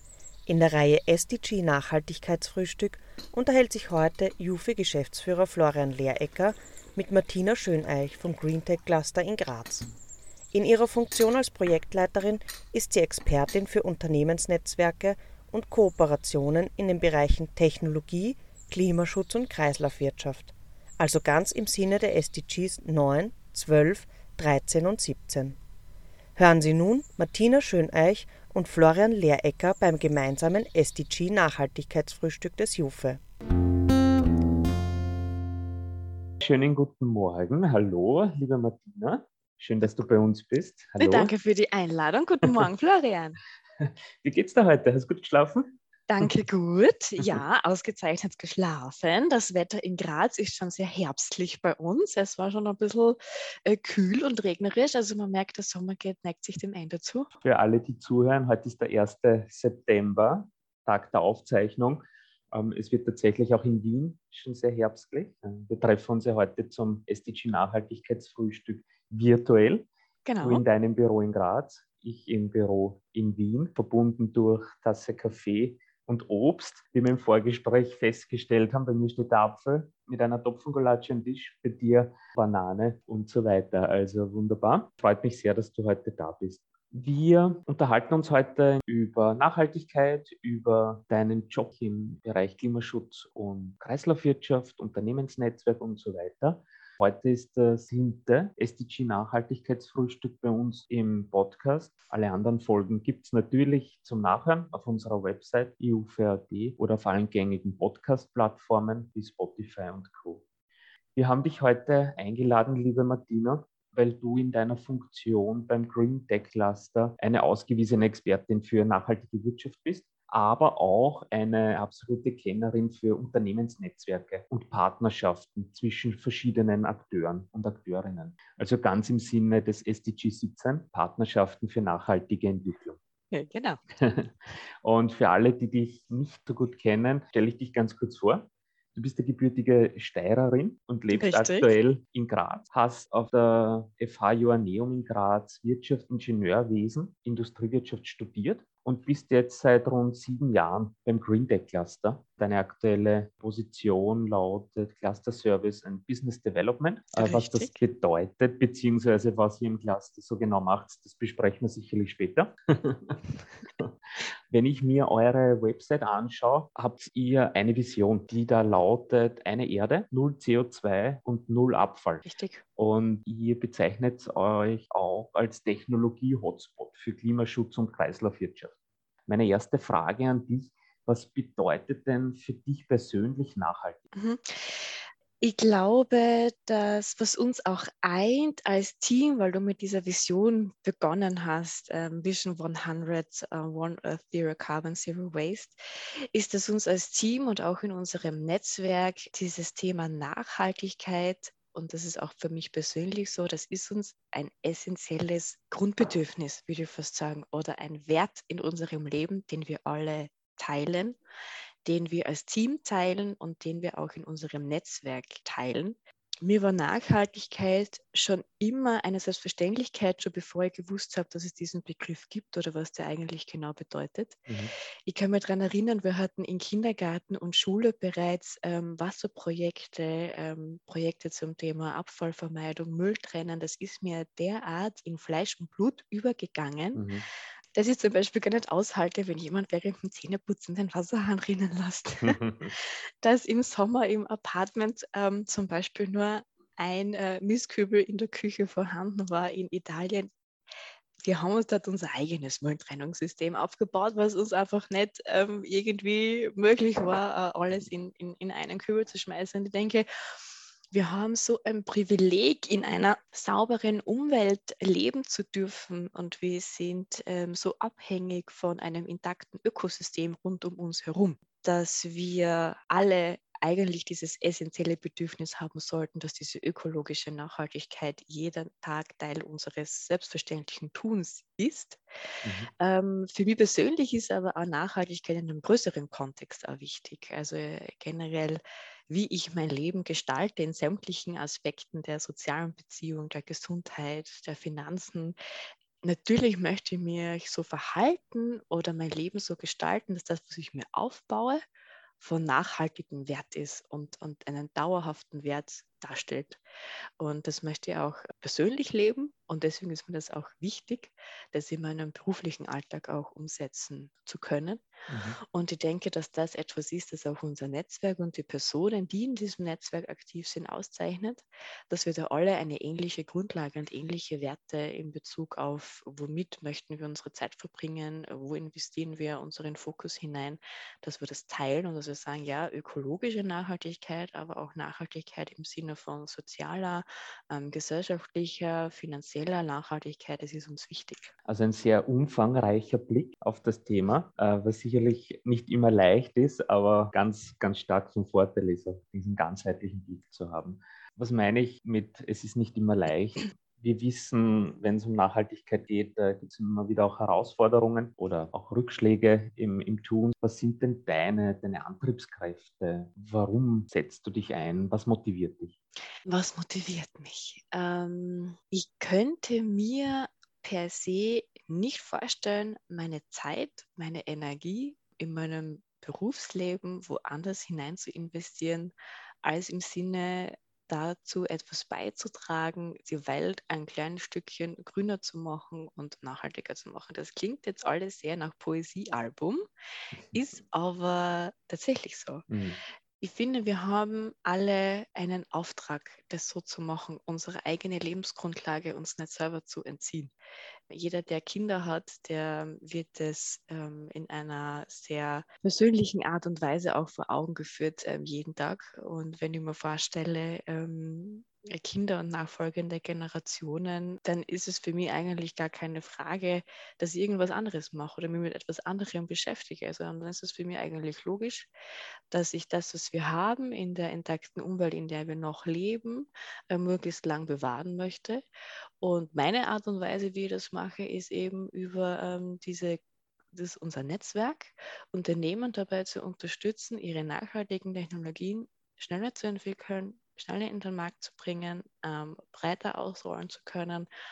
In der Reihe SDG Nachhaltigkeitsfrühstück unterhält sich heute Jufe Geschäftsführer Florian Lehrecker mit Martina Schöneich vom Greentech Cluster in Graz. In ihrer Funktion als Projektleiterin ist sie Expertin für Unternehmensnetzwerke und Kooperationen in den Bereichen Technologie, Klimaschutz und Kreislaufwirtschaft, also ganz im Sinne der SDGs 9, 12, 13 und 17. Hören Sie nun Martina Schöneich und Florian Lehrecker beim gemeinsamen SDG Nachhaltigkeitsfrühstück des Jufe. Schönen guten Morgen. Hallo, liebe Martina. Schön, dass du bei uns bist. Hallo. Danke für die Einladung. Guten Morgen, Florian. Wie geht's dir heute? Hast du gut geschlafen? Danke gut. Ja, ausgezeichnet geschlafen. Das Wetter in Graz ist schon sehr herbstlich bei uns. Es war schon ein bisschen äh, kühl und regnerisch. Also man merkt, der Sommer geht, neigt sich dem Ende zu. Für alle, die zuhören, heute ist der 1. September, Tag der Aufzeichnung. Ähm, es wird tatsächlich auch in Wien schon sehr herbstlich. Äh, wir treffen uns ja heute zum SDG Nachhaltigkeitsfrühstück virtuell. Genau. Du in deinem Büro in Graz, ich im Büro in Wien, verbunden durch Tasse Kaffee und Obst, wie wir im Vorgespräch festgestellt haben. Bei mir steht der Apfel mit einer Topfengulatsche am Tisch, bei dir Banane und so weiter. Also wunderbar. Freut mich sehr, dass du heute da bist. Wir unterhalten uns heute über Nachhaltigkeit, über deinen Job im Bereich Klimaschutz und Kreislaufwirtschaft, Unternehmensnetzwerk und so weiter. Heute ist das siebte SDG Nachhaltigkeitsfrühstück bei uns im Podcast. Alle anderen Folgen gibt es natürlich zum Nachhören auf unserer Website EUFAD oder auf allen gängigen Podcast-Plattformen wie Spotify und Co. Wir haben dich heute eingeladen, liebe Martina, weil du in deiner Funktion beim Green Tech Cluster eine ausgewiesene Expertin für nachhaltige Wirtschaft bist aber auch eine absolute Kennerin für Unternehmensnetzwerke und Partnerschaften zwischen verschiedenen Akteuren und Akteurinnen. Also ganz im Sinne des SDG 17, Partnerschaften für nachhaltige Entwicklung. Ja, genau. und für alle, die dich nicht so gut kennen, stelle ich dich ganz kurz vor. Du bist eine gebürtige Steirerin und lebst Richtig. aktuell in Graz, hast auf der FH Joanneum in Graz Wirtschaft, Ingenieurwesen, Industriewirtschaft studiert und bist jetzt seit rund sieben Jahren beim Green Tech Cluster. Deine aktuelle Position lautet Cluster Service and Business Development. Richtig. Äh, was das bedeutet, beziehungsweise was ihr im Cluster so genau macht, das besprechen wir sicherlich später. Wenn ich mir eure Website anschaue, habt ihr eine Vision, die da lautet, eine Erde, null CO2 und null Abfall. Richtig. Und ihr bezeichnet euch auch als Technologie-Hotspot für Klimaschutz und Kreislaufwirtschaft. Meine erste Frage an dich, was bedeutet denn für dich persönlich nachhaltig? Mhm. Ich glaube, dass was uns auch eint als Team, weil du mit dieser Vision begonnen hast, ähm, Vision 100, uh, One Earth Zero Carbon Zero Waste, ist, dass uns als Team und auch in unserem Netzwerk dieses Thema Nachhaltigkeit und das ist auch für mich persönlich so, das ist uns ein essentielles Grundbedürfnis, würde ich fast sagen, oder ein Wert in unserem Leben, den wir alle teilen den wir als Team teilen und den wir auch in unserem Netzwerk teilen. Mir war Nachhaltigkeit schon immer eine Selbstverständlichkeit, schon bevor ich gewusst habe, dass es diesen Begriff gibt oder was der eigentlich genau bedeutet. Mhm. Ich kann mich daran erinnern, wir hatten in Kindergarten und Schule bereits ähm, Wasserprojekte, ähm, Projekte zum Thema Abfallvermeidung, Mülltrennen. Das ist mir derart in Fleisch und Blut übergegangen. Mhm dass ich zum Beispiel gar nicht aushalte, wenn jemand während dem Zähneputzen den Wasserhahn rinnen lässt. dass im Sommer im Apartment ähm, zum Beispiel nur ein äh, Mistkübel in der Küche vorhanden war in Italien. Wir haben uns dort unser eigenes Mülltrennungssystem aufgebaut, was uns einfach nicht ähm, irgendwie möglich war, äh, alles in, in, in einen Kübel zu schmeißen. Und ich denke, wir haben so ein Privileg, in einer sauberen Umwelt leben zu dürfen und wir sind ähm, so abhängig von einem intakten Ökosystem rund um uns herum, dass wir alle eigentlich dieses essentielle Bedürfnis haben sollten, dass diese ökologische Nachhaltigkeit jeden Tag Teil unseres selbstverständlichen Tuns ist. Mhm. Ähm, für mich persönlich ist aber auch Nachhaltigkeit in einem größeren Kontext auch wichtig. Also äh, generell wie ich mein Leben gestalte in sämtlichen Aspekten der sozialen Beziehung, der Gesundheit, der Finanzen. Natürlich möchte ich mich so verhalten oder mein Leben so gestalten, dass das, was ich mir aufbaue, von nachhaltigem Wert ist und, und einen dauerhaften Wert darstellt. Und das möchte ich auch persönlich leben und deswegen ist mir das auch wichtig, das in meinem beruflichen Alltag auch umsetzen zu können. Mhm. Und ich denke, dass das etwas ist, das auch unser Netzwerk und die Personen, die in diesem Netzwerk aktiv sind, auszeichnet, dass wir da alle eine ähnliche Grundlage und ähnliche Werte in Bezug auf, womit möchten wir unsere Zeit verbringen, wo investieren wir unseren Fokus hinein, dass wir das teilen und dass wir sagen, ja, ökologische Nachhaltigkeit, aber auch Nachhaltigkeit im Sinne von sozialer, ähm, gesellschaftlicher, finanzieller Nachhaltigkeit, das ist uns wichtig. Also ein sehr umfangreicher Blick auf das Thema, äh, was sicherlich nicht immer leicht ist, aber ganz, ganz stark zum Vorteil ist, diesen ganzheitlichen Blick zu haben. Was meine ich mit, es ist nicht immer leicht? Wir wissen, wenn es um Nachhaltigkeit geht, da gibt es immer wieder auch Herausforderungen oder auch Rückschläge im, im Tun. Was sind denn deine, deine Antriebskräfte? Warum setzt du dich ein? Was motiviert dich? Was motiviert mich? Ähm, ich könnte mir per se nicht vorstellen, meine Zeit, meine Energie in meinem Berufsleben woanders hinein zu investieren, als im Sinne dazu etwas beizutragen, die Welt ein kleines Stückchen grüner zu machen und nachhaltiger zu machen. Das klingt jetzt alles sehr nach Poesiealbum, ist aber tatsächlich so. Mhm. Ich finde, wir haben alle einen Auftrag, das so zu machen, unsere eigene Lebensgrundlage uns nicht selber zu entziehen. Jeder, der Kinder hat, der wird es ähm, in einer sehr persönlichen Art und Weise auch vor Augen geführt, ähm, jeden Tag. Und wenn ich mir vorstelle, ähm, Kinder und nachfolgende Generationen, dann ist es für mich eigentlich gar keine Frage, dass ich irgendwas anderes mache oder mich mit etwas anderem beschäftige, sondern dann ist es für mich eigentlich logisch, dass ich das, was wir haben in der intakten Umwelt, in der wir noch leben, äh, möglichst lang bewahren möchte. Und meine Art und Weise, wie ich das mache, ist eben über ähm, diese das ist unser Netzwerk, Unternehmen dabei zu unterstützen, ihre nachhaltigen Technologien schneller zu entwickeln, schneller in den Markt zu bringen, ähm, breiter ausrollen zu können